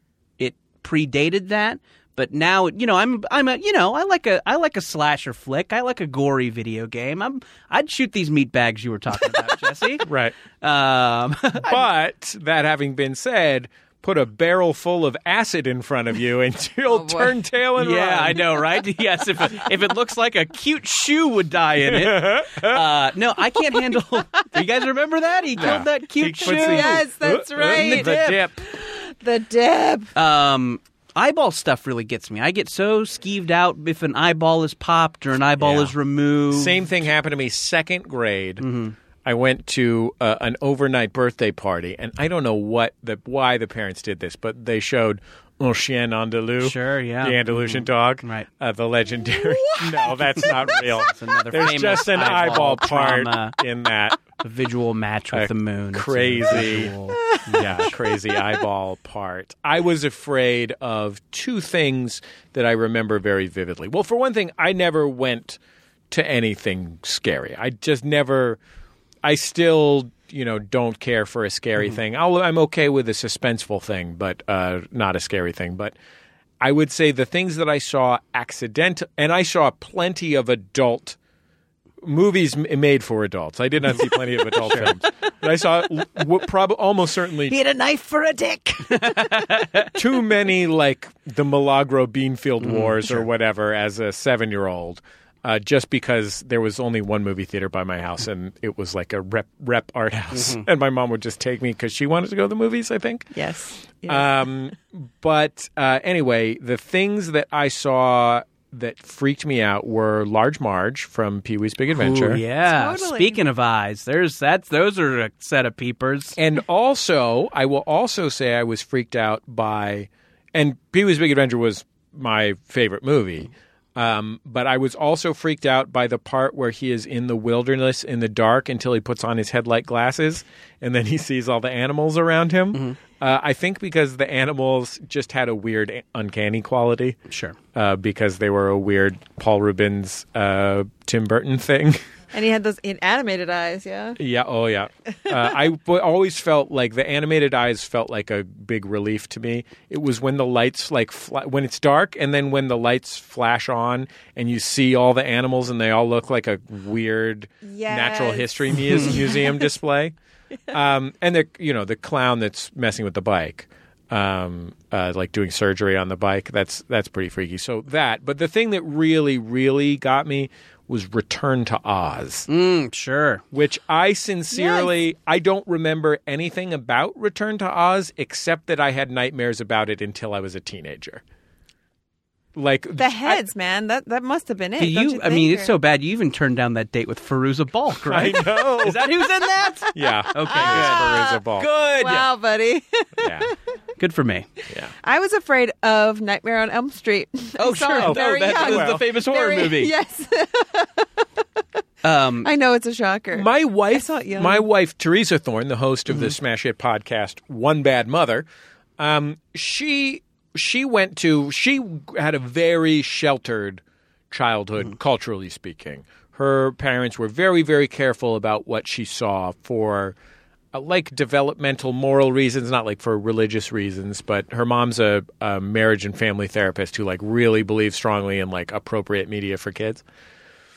it predated that, But now, you know, I'm I'm a you know I like a I like a slasher flick. I like a gory video game. I'm I'd shoot these meat bags you were talking about, Jesse. Right. Um, But that having been said, put a barrel full of acid in front of you and you'll Oh, boy. turn tail and yeah, run. I know, right? Yes, if if it looks like a cute shoe would die in it. Uh, no, I can't handle. Do you guys remember that? He killed that He cute puts the- shoe. Yes, that's Uh, uh, right. The dip. The dip. Um, eyeball stuff really gets me. I get so skeeved out if an eyeball is popped or an eyeball Yeah. is removed. Same thing happened to me second grade. Mm-hmm. I went to uh, an overnight birthday party, and I don't know what the why the parents did this, but they showed Un Chien Andalou. Sure, yeah. Mm-hmm. The Andalusian dog. Right. Uh, the legendary. No, that's not real. It's another There's famous just an eyeball, eyeball, part trauma. in that. A visual match A with the moon. It's a crazy- visual- yeah, crazy eyeball part. I was afraid of two things that I remember very vividly. Well, for one thing, I never went to anything scary. I just never. I still, you know, don't care for a scary thing. I'll, I'm okay with a suspenseful thing, but uh, not a scary thing. But I would say the things that I saw accident, and I saw plenty of adult movies m- made for adults. I did not see plenty of adult films, but I saw l- w- prob- almost certainly He had a knife for a dick. too many like the Milagro Beanfield Mm, Wars or whatever as a seven year old. Uh, just because there was only one movie theater by my house, and it was like a rep rep art house, Mm-hmm. and my mom would just take me because she wanted to go to the movies, I think. yes. Um, but uh, anyway, the things that I saw that freaked me out were Large Marge from Pee Wee's Big Adventure, Ooh, yeah. Totally. Speaking of eyes, there's that's those are a set of peepers. And also, I will also say I was freaked out by, and Pee Wee's Big Adventure was my favorite movie. Um, but I was also freaked out by the part where he is in the wilderness in the dark until he puts on his headlight glasses and then he sees all the animals around him. Uh, I think because the animals just had a weird, uh, uncanny quality. Sure. Uh, because they were a weird Paul Rubens, uh, Tim Burton thing. And he had those in animated eyes, yeah. Yeah. Oh, yeah. Uh, I w- always felt like the animated eyes felt like a big relief to me. It was when the lights like fla- when it's dark, and then when the lights flash on, and you see all the animals, and they all look like a weird natural Yes. history muse- museum display. Um, and the you know the clown that's messing with the bike, um, uh, like doing surgery on the bike. That's that's pretty freaky. So that, but the thing that really really got me was Return to Oz Mm, sure. which I sincerely I don't remember anything about Return to Oz except that I had nightmares about it until I was a teenager. Like The heads, man. That that must have been it. Do don't you, you I mean, think? it's Or- so bad you even turned down that date with Feruza Balk, I, right? I know. Is that who's in that? yeah. Okay. Yes, Feruza Balk. Good. Wow, buddy. Yeah. Good for me. Yeah. I was afraid of Nightmare on Elm Street. Oh, I saw sure. it Oh, very that young. was the Well, famous horror Very- movie. Yes. Um, I know it's a shocker. My wife, saw it young. my wife Teresa Thorne, the host of the Smash Hit podcast, One Bad Mother, um, she she went to she had a very sheltered childhood, culturally speaking. Her parents were very very careful about what she saw for. uh, Like developmental moral reasons, not like for religious reasons, but her mom's a, a marriage and family therapist who like really believes strongly in like appropriate media for kids